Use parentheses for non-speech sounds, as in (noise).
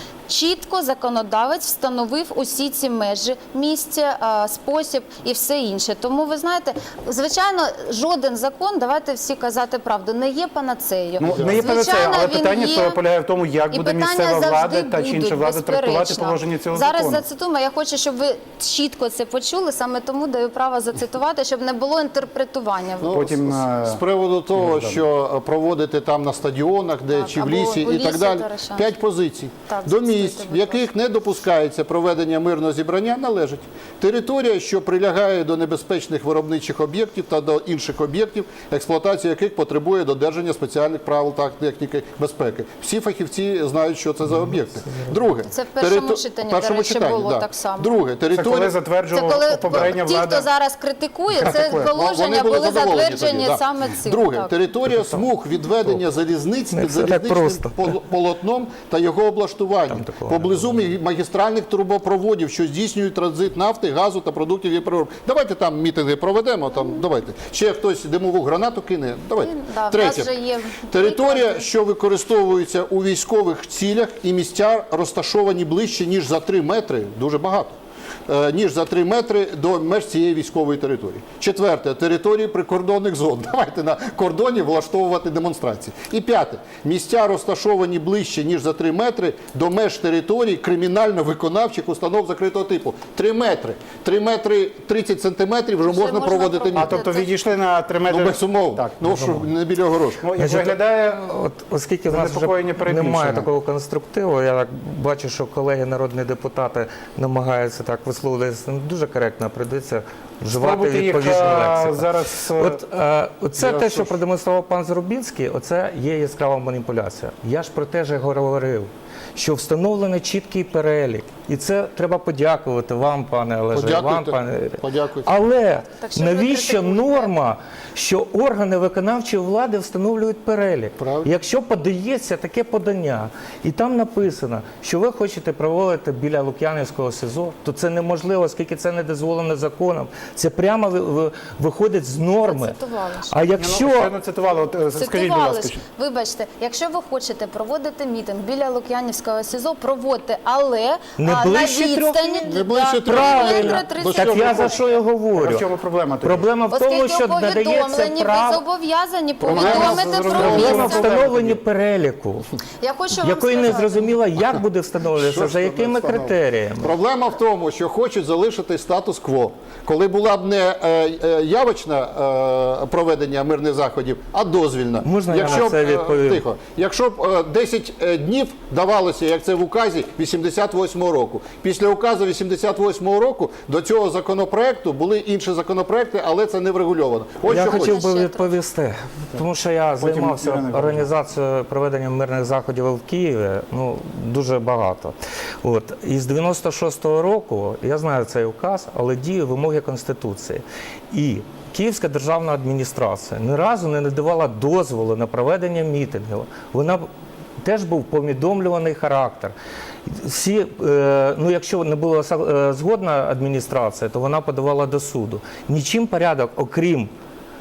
Чітко законодавець встановив усі ці межі, місце, е, спосіб і все інше. Тому ви знаєте, звичайно, жоден закон, давайте всі казати правду, не є панацеєю. Ну, не є Звичайно, але питання є. полягає в тому, як І буде місцева влада та чи інша влада трактувати положення цього Зараз закону. зацитуємо. Я хочу, щоб ви чітко це почули. Саме тому даю право зацитувати, щоб не було інтерпретування. Ну, Потім, з, е, з приводу того, що проводити там на стадіонах, де Так, чи в або лісі і так далі, п'ять позицій Так, до місць, в яких не допускається проведення мирного зібрання, належить територія, що прилягає до небезпечних виробничих об'єктів та до інших об'єктів, експлуатація яких потребує додержання спеціальних правил та техніки безпеки. Всі фахівці знають, що це за об'єкти. Друге, Це в першому териту- читанні, першому до речі, читанні, було да. так само. Друге, Це коли територія. Це затверджувала коли попередня ті, хто зараз критикує, це положення були задоволені затверджені тоді, да. саме цим. Друге, Так. територія смуг відведення залізниць під залізничним полотном та його облаштуванням. Такого Поблизу магістральних трубопроводів, що здійснюють транзит нафти, газу та продуктів єприроби. Давайте там мітинги проведемо. Там давайте. Ще хтось димову гранату кине. Давайте. Да, Третє. же є Територія, що використовується у військових цілях, і місця розташовані ближче ніж за 3 метри. Дуже багато. Е, Ніж за 3 метри до меж цієї військової території. Четверте території прикордонних зон. (laughs) Давайте на кордоні влаштовувати демонстрації. І п'яте місця розташовані ближче ніж за 3 метри до меж територій кримінально-виконавчих установ закритого типу. 3 метри. 3 метри 30 сантиметрів вже можна можна проводити проводити. А тобто відійшли на 3 метри. Ну безумовно. Так, ну що не біля горошку. Ну, як виглядає, От оскільки в нас вже занепокоєння немає такого конструктиву, я так бачу, що колеги народні депутати намагаються так висловлюватися не дуже коректно, прийдеться вживати е, лексику. зараз. е, От е, оце я те, що продемонстрував пан Зарубінський, оце є яскрава маніпуляція. Я ж про те ж говорив, що встановлений чіткий перелік, і це треба подякувати вам, пане Олеже, і вам, пане. Подякуйте. Але Так навіщо норма, що органи виконавчої влади встановлюють перелік? Правильно. Якщо подається таке подання, і там написано, що ви хочете проводити біля Лук'янівського СИЗО, то це неможливо, оскільки це не дозволено законом. Це прямо ви- ви- виходить з норми. А Ну, якщо щойно цитували, от, е, скажіть, будь ласка. Вибачте, якщо ви хочете проводити мітинг біля Лук'янівського СІЗО, проводьте, але Не а, ближче на відстані Не ближче Правильно. так я за що я говорю? в чому проблема тоді? Проблема в тому, що надається право. зобов'язані Проблема повідомити про місце. встановленні переліку, Я хочу якої не сказати. зрозуміло, як буде встановлюватися, за якими критеріями. Проблема в тому, що хочуть залишити статус-кво. Коли була б не е, е, явочне проведення мирних заходів, а дозвільна. Можна я на Якщо б, це е, відповім? Тихо. Якщо б е, 10 е, днів давалося, як це в указі 88-го року. Після указу 88-го року до цього законопроекту були інші законопроекти, але це не врегульовано. Ось я що хотів хочеться. би відповісти, тому що я займався організацією проведення мирних заходів в Києві. Ну дуже багато. От із 96-го року я знаю цей указ, але діє вимоги конституції. І Київська державна адміністрація ні разу не надавала дозволу на проведення мітингів. Вона теж був повідомлюваний характер. Всі, е, ну якщо не була е, згодна адміністрація, то вона подавала до суду. Нічим порядок, окрім